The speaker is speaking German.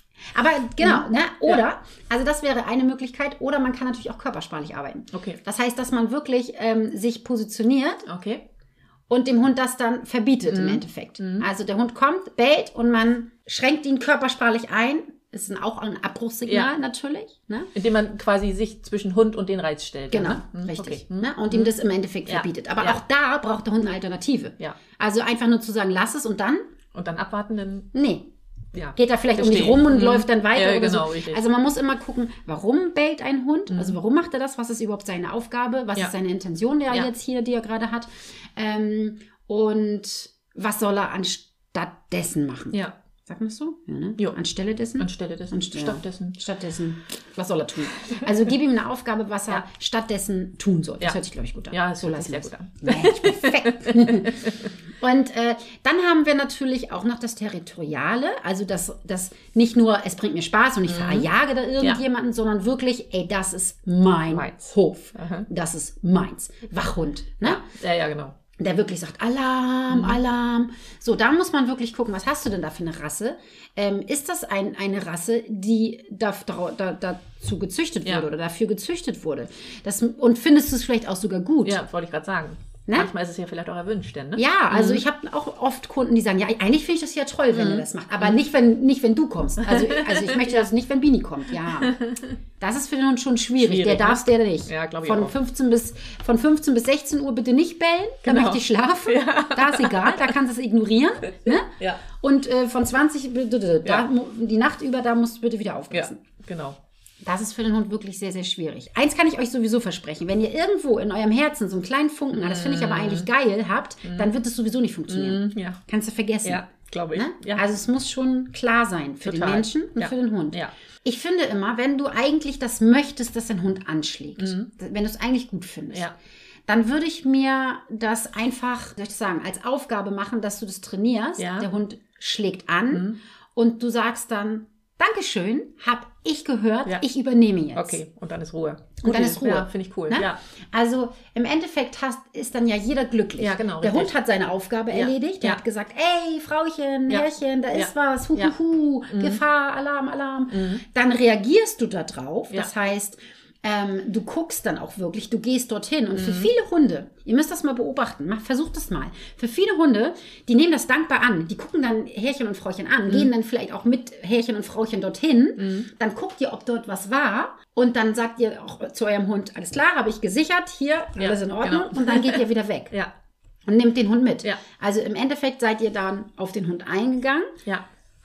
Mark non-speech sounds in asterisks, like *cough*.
Aber genau, ne? oder, also das wäre eine Möglichkeit, oder man kann natürlich auch körpersprachlich arbeiten. Okay. Das heißt, dass man wirklich ähm, sich positioniert Okay. und dem Hund das dann verbietet Hm. im Endeffekt. Also der Hund kommt, bellt und man schränkt ihn körpersprachlich ein. Ist dann auch ein Abbruchssignal Ja. natürlich. Ne? Indem man quasi sich zwischen Hund und den Reiz stellt. Genau, ne? Hm, richtig. Okay. Hm. Ne? Und ihm das im Endeffekt Ja. verbietet. Aber Ja. auch da braucht der Hund eine Alternative. Ja. Also einfach nur zu sagen, lass es und dann? Und dann abwarten, dann Nee. ja. Geht er vielleicht um dich Verstehe. rum und Mhm. läuft dann weiter Ja, oder genau, so. richtig. Mhm. Also man muss immer gucken, warum bellt ein Hund? Also warum macht er das? Was ist überhaupt seine Aufgabe? Was Ja. ist seine Intention, der Ja. jetzt hier, die er gerade hat? Ähm, und was soll er anstatt dessen machen? Ja. Sagt man das so? Ja, ne? Jo. Anstelle dessen? Anstelle dessen. Anst- ja. Stattdessen. stattdessen, was soll er tun? *laughs* Also gib ihm eine Aufgabe, was er Ja. stattdessen tun soll. Das Ja. hört sich, glaube ich, gut an. Ja, das hört lassen sich wir's. sehr gut an. Mensch, perfekt. *laughs* Und äh, dann haben wir natürlich auch noch das Territoriale, also das, das nicht nur, es bringt mir Spaß und Mhm. ich verjage da irgendjemanden, sondern wirklich, ey, das ist mein Meins. Hof. Aha. Das ist meins. Wachhund. Ne? Ja, ja, genau. der wirklich sagt, Mhm. Alarm, Alarm. So, da muss man wirklich gucken, was hast du denn da für eine Rasse? Ähm, ist das ein, eine Rasse, die da, da, da, dazu gezüchtet Ja. wurde oder dafür gezüchtet wurde? Das, und findest du es vielleicht auch sogar gut? Ja, wollte ich gerade sagen. Ne? Manchmal ist es ja vielleicht auch erwünscht, denn, ne? Ja, also ich habe auch oft Kunden, die sagen, ja, eigentlich finde ich das ja toll, wenn Mhm. ihr das macht, aber nicht, wenn, nicht, wenn du kommst. Also, *laughs* also ich möchte das nicht, wenn Bini kommt. Ja, das ist für den Hund schon schwierig. Schwierig, der ne? darf's, der nicht. Ja, glaub ich von auch. 15 bis Von 15 bis 16 Uhr bitte nicht bellen, da Genau. möchte ich schlafen. Da ist egal, da kannst du es ignorieren. Ne? Ja. Und äh, von 20, Uhr, da, Ja. mu- die Nacht über, da musst du bitte wieder Ja, aufpassen. genau. Das ist für den Hund wirklich sehr, sehr schwierig. Eins kann ich euch sowieso versprechen. Wenn ihr irgendwo in eurem Herzen so einen kleinen Funken, ah, das finde ich Mhm. aber eigentlich geil, habt, dann wird es sowieso nicht funktionieren. Hm, Ja, Kannst du vergessen. ja glaube ich. Ne? Ja. Also es muss schon klar sein für den Total. Menschen und Ja. für den Hund. Ja. Ich finde immer, wenn du eigentlich das möchtest, dass dein Hund anschlägt, wenn du es eigentlich gut findest, Mhm. Ja. dann würde ich mir das einfach, wie soll ich das sagen, als Aufgabe machen, dass du das trainierst. Ja. Mhm. Der Hund schlägt an und du sagst dann, Dankeschön, hab ich gehört, Ja. ich übernehme jetzt. Okay, und dann ist Ruhe. Und dann Gute- ist Ruhe. Ja, finde ich cool. Ne? Ja. Also im Endeffekt hast, ist dann ja jeder glücklich. Ja, genau, Der richtig. Hund hat seine Aufgabe Ja. erledigt. Der Ja. hat gesagt, ey, Frauchen, Ja. Herrchen, da Ja. ist was, hu, Ja. hu, hu, Gefahr, Alarm, Alarm. Dann reagierst du da drauf. Mhm. Ja. Das heißt, ähm, du guckst dann auch wirklich, du gehst dorthin. Und für Mhm. viele Hunde, ihr müsst das mal beobachten, macht, versucht das mal. Für viele Hunde, die nehmen das dankbar an. Die gucken dann Härchen und Frauchen Mhm. an, gehen dann vielleicht auch mit Härchen und Frauchen dorthin. Dann guckt ihr, ob dort was war. Und dann sagt ihr auch zu eurem Hund, alles klar, habe ich gesichert, hier, Ja, alles in Ordnung. genau. Und dann geht ihr wieder weg *laughs* Ja, und nehmt den Hund mit. Ja. Also im Endeffekt seid ihr dann auf den Hund eingegangen ja,